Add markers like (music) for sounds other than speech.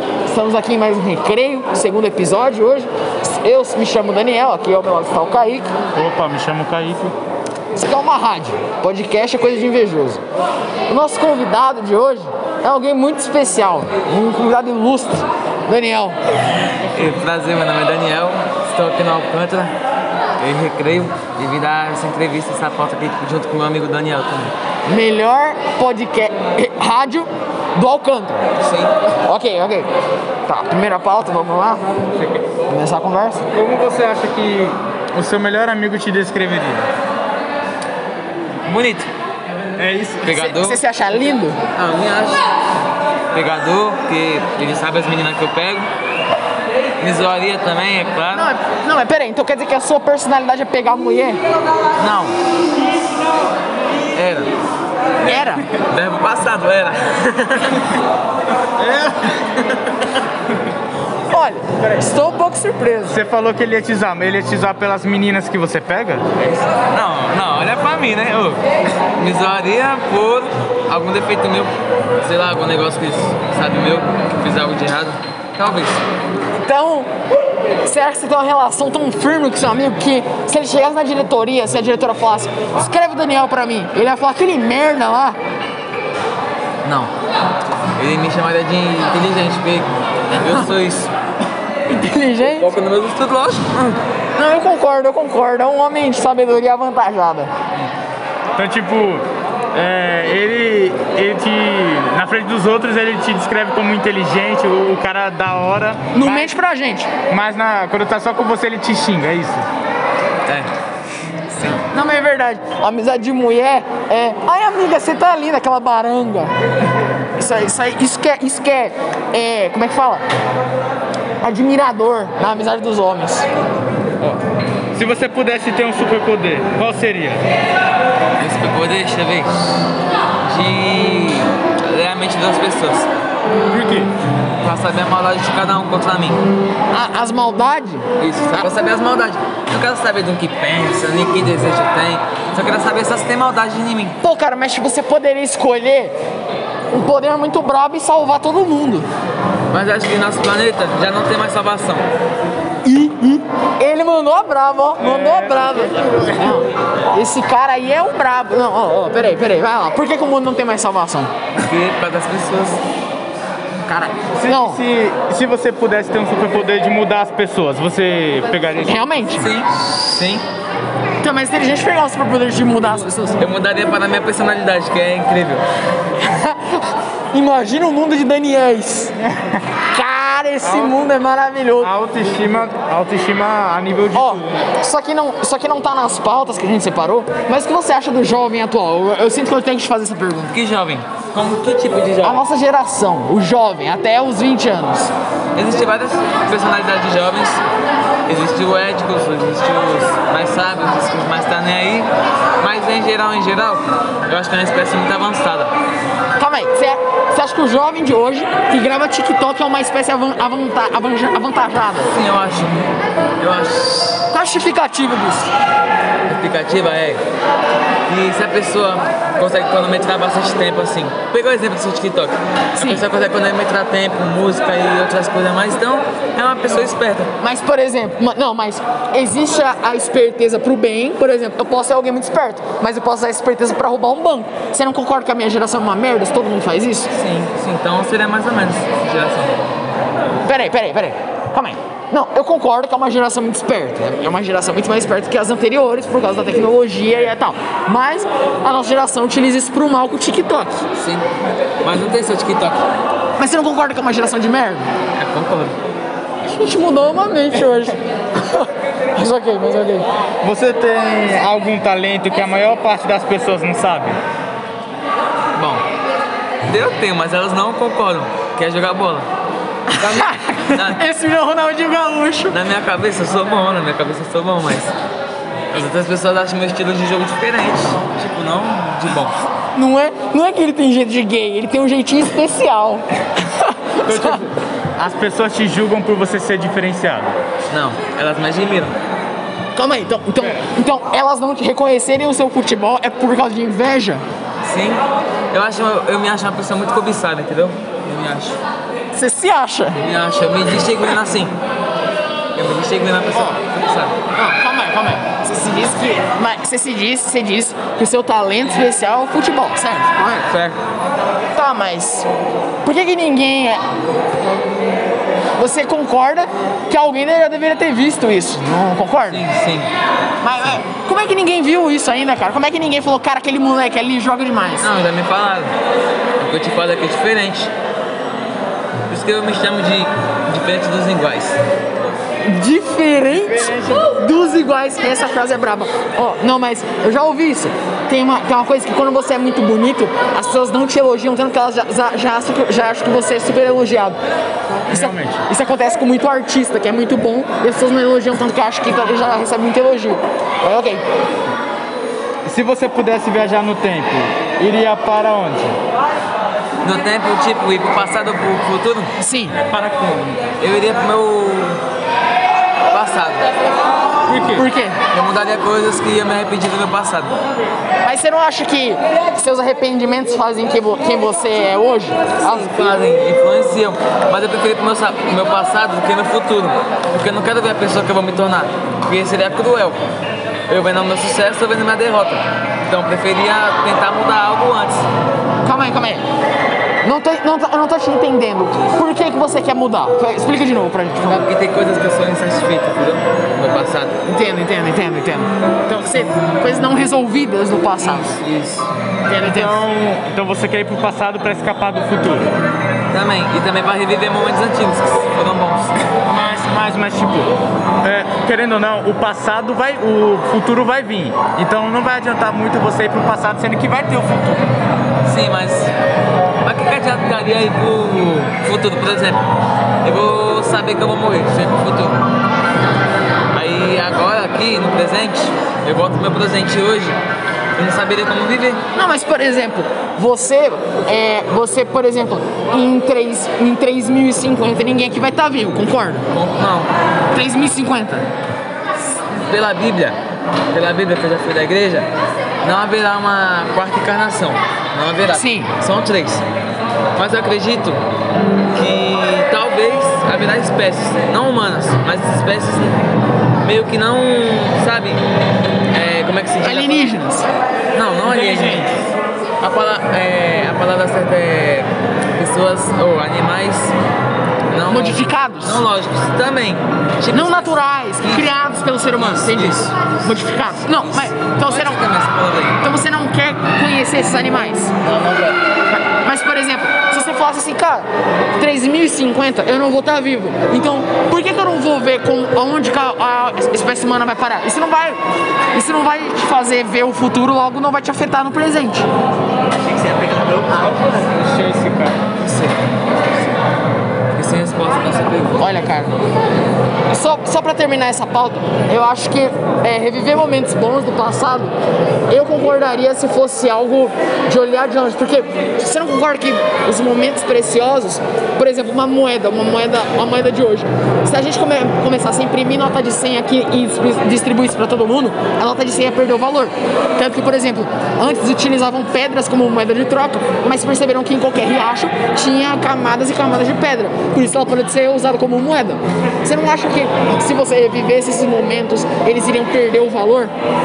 Estamos aqui em mais um recreio, segundo episódio hoje. Eu me chamo Daniel, aqui ao meu lado está o Kaique. Opa, me chamo Kaique. Isso aqui é uma rádio, podcast é coisa de invejoso. O nosso convidado de hoje é alguém muito especial, um convidado ilustre, Daniel. Prazer, meu nome é Daniel, estou aqui no Alcântara, em recreio, e vim dar essa entrevista, essa foto aqui junto com meu amigo Daniel também. Melhor podcast, (coughs) rádio do Alcântara. Sim. Ok, ok. Tá, primeira pauta, vamos lá? Começar a conversa? Como você acha que o seu melhor amigo te descreveria? Bonito. É isso. Pegador. Você se acha lindo? Ah, eu me acho. Pegador, porque ele sabe as meninas que eu pego. Me zoaria também, é claro. Não, é- não, mas peraí, então quer dizer que a sua personalidade é pegar mulher? Não. Era. Era? Verbo passado, era. Olha, estou um pouco surpreso. Você falou que ele ia te usar, mas ele ia te usar pelas meninas que você pega? Não, não, olha pra mim, né? Ô, me zoaria por algum defeito meu, sei lá, algum negócio que sabe meu, que fiz algo de errado. Talvez. Então, será que você tem uma relação tão firme com seu amigo que se ele chegasse na diretoria, se a diretora falasse, escreve o Daniel pra mim, ele ia falar aquele merda lá. (laughs) Não. Ele me chamaria de inteligente, porque eu sou isso. Inteligente. Foco no meu estudo, lógico. Não, eu concordo, eu concordo. É um homem de sabedoria avantajada. Então, tipo, é, ele, ele te. Na frente dos outros, ele te descreve como inteligente, o, o cara da hora. Não mas, mente pra gente. Mas na, quando tá só com você, ele te xinga, é isso? É. Não, mas é verdade. Amizade de mulher é. Ai, amiga, você tá linda, aquela baranga. Isso aí, isso aí, isso que é, isso que é, é, como é que fala? Admirador na amizade dos homens. Se você pudesse ter um superpoder, qual seria? Esse que eu vou deixar, ver. De ler a mente das pessoas. Por quê? Pra saber a maldade de cada um contra mim. A- as maldades, Isso, só pra saber as maldades. Eu Não quero saber do que pensa, nem que desejo tem. Só quero saber só se tem maldade em mim. pô, cara, mas tipo, você poderia escolher um poder muito brabo e salvar todo mundo. Mas acho que nosso planeta já não tem mais salvação. Ele mandou a brava, ó. Mandou a brava. Não, Esse cara aí é o brabo. Não, ó, ó, peraí, peraí, vai lá. Por que, que o mundo não tem mais salvação? Porque para das pessoas. Cara, Se, não, se, se você pudesse ter um superpoder de mudar as pessoas, você pegaria esse realmente. Sim, sim. Então, mas inteligente pegar o superpoder de mudar as pessoas. Eu mudaria para a minha personalidade, que é incrível. Imagina o mundo de Daniels. Cara, esse mundo é maravilhoso. A autoestima, a autoestima a nível de. Ó, só que não, só que não tá nas pautas que a gente separou, mas o que você acha do jovem atual? Eu, eu sinto que eu tenho que te fazer essa pergunta. Que jovem? Como que tipo de A jovem? nossa geração, o jovem, até os 20 anos. Existem várias personalidades de jovens. Existem os éticos, existem os mais sábios, existem os mais tá nem aí. Mas em geral, em geral, eu acho que é uma espécie muito avançada. Calma aí, você é, você acha que o jovem de hoje que grava TikTok é uma espécie avan, avanta- avanja- avantajada? Sim, eu acho. Eu acho. Qual a justificativa disso? explicativa é que se a pessoa consegue cronometrar bastante tempo assim. Pegou o exemplo do seu TikTok. Sim. A pessoa consegue cronometrar tempo, música e outras coisas mais, então é uma pessoa esperta. Mas, por exemplo, ma- não, mas existe a, a esperteza pro bem, por exemplo, eu posso ser alguém muito esperto, mas eu posso usar a esperteza pra roubar um banco. Você não concorda que a minha geração é uma merda se todo mundo faz isso? Sim, sim, então seria mais ou menos essa geração. Peraí, peraí, peraí. Calma aí. Não, eu concordo que é uma geração muito esperta. É uma geração muito mais esperta que as anteriores por causa da tecnologia e tal. Mas a nossa geração utiliza isso pro mal com o TikTok. Sim. Mas não tem seu TikTok. Mas você não concorda que é uma geração de merda? Eu É, concordo. A gente mudou uma mente hoje. (laughs) mas ok, mas ok. Você tem algum talento que a maior parte das pessoas não sabe? Bom, eu tenho, mas elas não concordam. Quer jogar bola? (laughs) Esse meu Ronaldinho Gaúcho. Na minha cabeça eu sou bom, na minha cabeça eu sou bom, mas as outras pessoas acham meu estilo de jogo diferente. Tipo, não de bom. Não é, não é que ele tem jeito de gay, ele tem um jeitinho especial. As pessoas te julgam por você ser diferenciado. Não, elas me admiram. é Calma aí, então, então, então elas não te reconhecerem o seu futebol é por causa de inveja? assim. Eu, acho, eu me acho uma pessoa muito cobiçada, entendeu? Eu me acho. Você se acha? Eu me acho. Eu me distingo assim. Eu me distingo na pessoa cobiçada. Não, calma aí, calma aí. Você se diz que. Mas você se diz, você diz que o seu talento especial é o futebol, certo? Ué, certo. Tá, mas por que, que ninguém é. Você concorda que alguém já deveria ter visto isso? Não concorda? Sim, sim. Mas, mas como é que ninguém viu isso ainda, cara? Como é que ninguém falou, cara, aquele moleque ali joga demais? Não, já me falaram. O que eu te falo é que é diferente. Por isso que eu me chamo de diferente dos iguais. Diferente dos iguais. Essa frase é braba. Ó, não, mas eu já ouvi isso. Tem uma, tem uma coisa que quando você é muito bonito, as pessoas não te elogiam tanto que elas já, já, já, acham que- já acham que você é super elogiado. Isso, é- Realmente. isso acontece com muito artista, que é muito bom, e as pessoas não elogiam tanto que acham que ele já recebe muito elogio. Mas ok. Se você pudesse viajar no tempo, iria para onde? No tempo, tipo, ir pro passado ou pro futuro, Sim. Para como? eu iria pro meu passado. Por quê? Por quê? Eu mudaria coisas que eu me arrependi do meu passado. Mas você não acha que seus arrependimentos fazem quem, vo- quem você é hoje? Elas fazem, influenciam. Mas eu prefiro ir pro meu, sa- pro meu passado do que no futuro. Porque eu não quero ver a pessoa que eu vou me tornar. Porque seria cruel. Eu vendo o meu sucesso, eu vendo minha derrota. Então eu preferia tentar mudar algo antes. Calma aí, calma aí. Não tô, não tô, eu não tô te entendendo. Por que, que você quer mudar? Explica de novo pra gente. por favor. Porque tem coisas que eu sou insatisfeito, entendeu? No meu passado. Entendo, entendo, entendo, entendo. Então, você, coisas não resolvidas no passado. Isso. Entendo, entendo. Então, então você quer ir pro passado para escapar do futuro. Também. E também pra reviver momentos antigos que foram bons. Mas, mas, mas tipo, é, querendo ou não, o passado vai. O futuro vai vir. Então não vai adiantar muito você ir pro passado, sendo que vai ter o futuro. Sim, mas. Mas o que que adiantaria ir pro futuro, por exemplo? Eu vou saber que eu vou morrer, sempre pro futuro. Aí agora, aqui no presente, eu volto pro meu presente hoje, eu não saberia como viver. Não, mas por exemplo, você, é, você por exemplo, em, três em 3050 ninguém aqui vai estar vivo, concorda? Bom, Não. 3050. Pela Bíblia, pela Bíblia que eu já fui da igreja, não haverá uma quarta encarnação. Não haverá. Sim. São três. Mas eu acredito que talvez haverá espécies, não humanas, mas espécies meio que não, sabe? É, como é que se diz? Alienígenas. Não, não alienígenas. A, pala é, a palavra certa é pessoas ou animais não Modificados. Não lógicos também. Tipo, Não naturais, Isso. criados pelo ser humano. Entende isso? Modificados. Não, mas. Então você não. Pode ficar nessa palavra aí. Então você não quer conhecer esses animais. Não, não quero. Mas, por exemplo, se você falasse assim, cara, 3050 eu não vou estar vivo. Então, por que, que eu não vou ver com, onde que a, a espécie humana vai parar? Isso não vai, isso não vai te fazer ver o futuro, logo não vai te afetar no presente. Achei que você ia pegar meu Deixa esse cara. Fiquei sem resposta pra essa pergunta. Olha, cara. Só, só pra terminar essa pauta, eu acho que é, reviver momentos bons do passado, eu concordaria se fosse algo de olhar de longe. Porque você não concorda que os momentos preciosos, por exemplo, uma moeda, uma moeda, uma moeda de hoje, se a gente come, começasse a imprimir nota de 100 aqui e dis- distribuir isso pra todo mundo, a nota de 100 ia perder o valor. Tanto que, por exemplo, antes utilizavam pedras como moeda de troca, mas perceberam que em qualquer riacho tinha camadas e camadas de pedra. Por isso ela pode ser usada como moeda. Você não acha que se você revivesse esses momentos, eles iriam perder o valor?